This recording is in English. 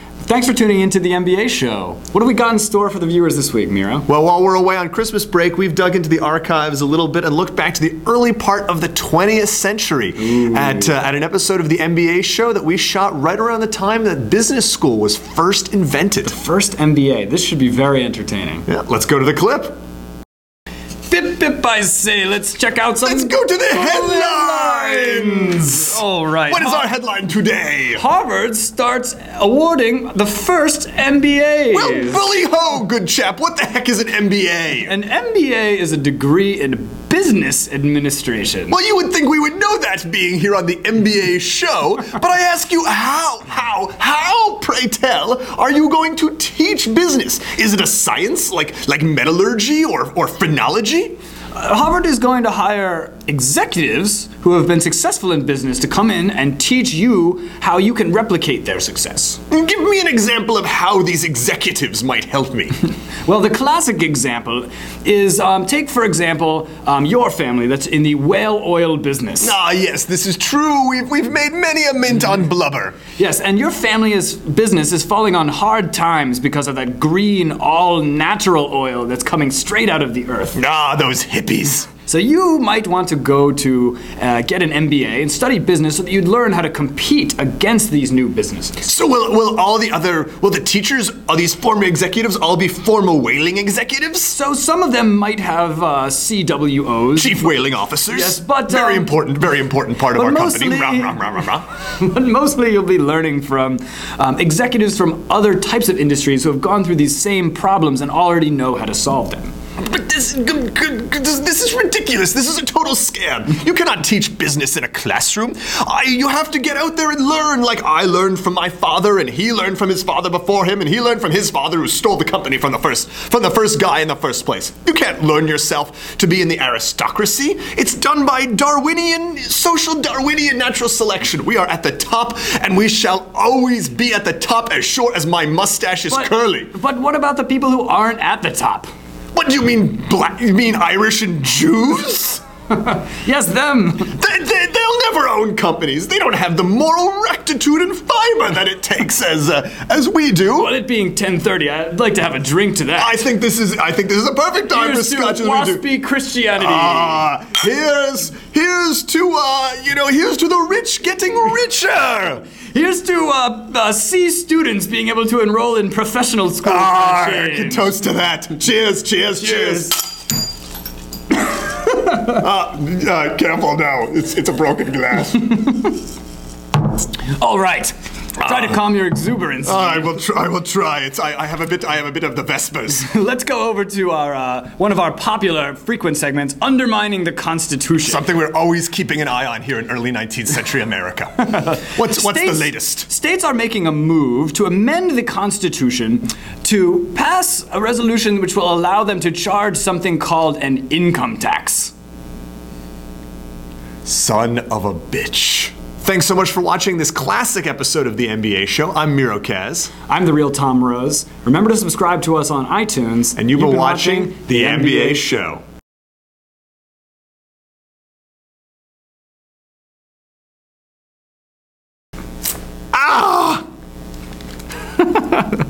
Thanks for tuning into the NBA show. What have we got in store for the viewers this week, Miro? Well, while we're away on Christmas break, we've dug into the archives a little bit and looked back to the early part of the 20th century at, uh, at an episode of the NBA show that we shot right around the time that business school was first invented. First NBA. This should be very entertaining. Yeah, let's go to the clip. Bip bip, I say. Let's check out some. Let's go to the headlines. All right. What is Har- our headline today? Harvard starts awarding the first MBA. Well, bully ho, good chap. What the heck is an MBA? An MBA is a degree in business administration. Well, you would think we would know that being here on the MBA show, but I ask you, how, how, how, pray tell, are you going to teach business? Is it a science like like metallurgy or, or phrenology? Uh, Harvard is going to hire executives who have been successful in business to come in and teach you how you can replicate their success. Give me an example of how these executives might help me. Well, the classic example is um, take, for example, um, your family that's in the whale oil business. ah, yes, this is true. We've, we've made many a mint on blubber. Yes, and your family is business is falling on hard times because of that green, all natural oil that's coming straight out of the earth. Ah, those hippies. So you might want to go to uh, get an MBA and study business so that you'd learn how to compete against these new businesses. So will, will all the other, will the teachers, all these former executives all be former whaling executives? So some of them might have uh, CWOs. Chief whaling officers. Yes, but, very um, important, very important part of but our company. mostly- Rah, rah, rah, rah, rah. but mostly you'll be learning from um, executives from other types of industries who have gone through these same problems and already know how to solve them. But this, g- g- g- this, this is ridiculous. This is a total scam. You cannot teach business in a classroom. I, you have to get out there and learn, like I learned from my father, and he learned from his father before him, and he learned from his father who stole the company from the first from the first guy in the first place. You can't learn yourself to be in the aristocracy. It's done by Darwinian, social Darwinian natural selection. We are at the top, and we shall always be at the top, as short as my mustache is curly. But what about the people who aren't at the top? What do you mean, black? You mean Irish and Jews? Yes, them. They, they, they'll never own companies. They don't have the moral rectitude and fiber that it takes as uh, as we But do. it being 10:30, I'd like to have a drink to that. I think this is I think this is a perfect time Here's for to scotch as we do. waspy Christianity. Ah, here's here's to uh, you know here's to the rich getting richer. Here's to uh, uh, C students being able to enroll in professional schools. for a Ah, I change. can toast to that. Cheers, cheers, cheers. Uh, uh, careful now, it's it's a broken glass. All right. Try Ah. to calm your exuberance. I will try. I will try. It's I, I have a bit. I have a bit of the vespers. Let's go over to our uh, one of our popular frequent segments, undermining the Constitution. Something we're always keeping an eye on here in early 19th century America. What's, what's the States- latest? States are making a move to amend the Constitution to pass a resolution which will allow them to charge something called an income tax. Son of a bitch. Thanks so much for watching this classic episode of the NBA show. I'm Miro Kaz, I'm the real Tom Rose. Remember to subscribe to us on iTunes. and you've, been, watching, The NBA, show. Ah! Ah!